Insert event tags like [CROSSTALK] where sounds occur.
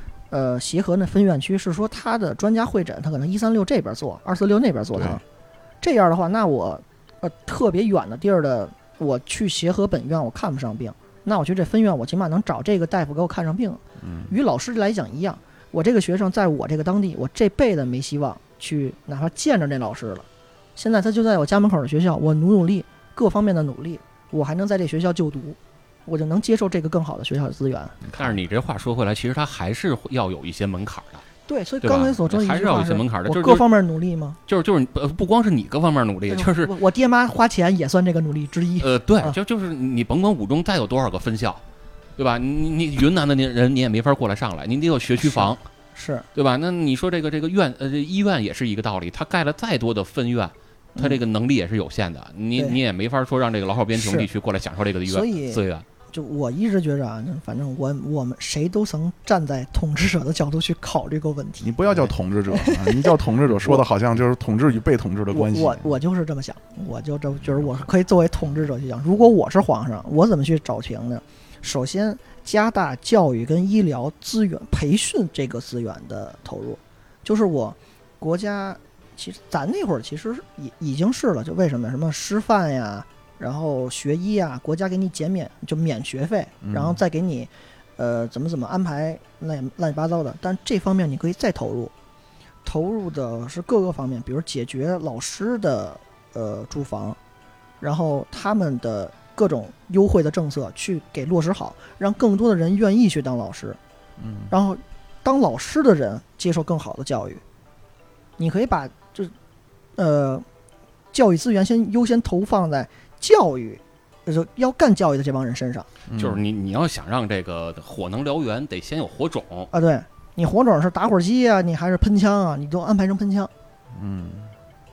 呃协和那分院区是说他的专家会诊，他可能一三六这边做，二四六那边做对他。这样的话，那我呃特别远的地儿的，我去协和本院我看不上病，那我去这分院，我起码能找这个大夫给我看上病。嗯与老师来讲一样，我这个学生在我这个当地，我这辈子没希望去哪怕见着这老师了。现在他就在我家门口的学校，我努努力，各方面的努力，我还能在这学校就读，我就能接受这个更好的学校的资源。但是你这话说回来，其实他还是会要有一些门槛儿的，对，所以对吧刚才所说的还一是句要有话一些门槛儿的我就是各方面努力吗？就是就是呃不光是你各方面努力，就是 [LAUGHS] 我我爹妈花钱也算这个努力之一。呃，对啊，就就是你甭管五中再有多少个分校，对吧？你你你云南的那人你也没法过来上来，你得有学区房，是，对吧？那你说这个这个院呃这医院也是一个道理，他盖了再多的分院，他这嗯个能力也是有限的，你对你也没法说让这个老少边穷是地区过来享受这个医所以院资源。就我一直觉着啊，反正我我们谁都曾站在统治者的角度去考虑过问你题。不要叫统治者，啊你叫统治者说的好像就是统治与被统治的我关系。我我就是这么想，我就这么觉得我可以作为统治者去想，如果我是皇上，我怎么去找平呢？首先加大教育跟医疗资源培训这个资源的投入，就是我国家其实咱那会儿其实已已经是了，就为什么呀什么师范呀，然后学医啊，国家给你减免就免学费，然嗯后再给你呃怎么怎么安排乱乱七八糟的，但这方面你可以再投入，投入的是各个方面，比如解决老师的呃住房，然后他们的各种优惠的政策去给落实好，让更多的人愿意去当老师，嗯然后当老师的人接受更好的教育。你可以把这呃教育资源先优先投放在教育，就是要干教育的这帮人身上嗯就是你你要想让这个火能燎原，得先有火种。啊。对你火种是打火机啊，你还是喷枪啊，你都安排成喷枪。嗯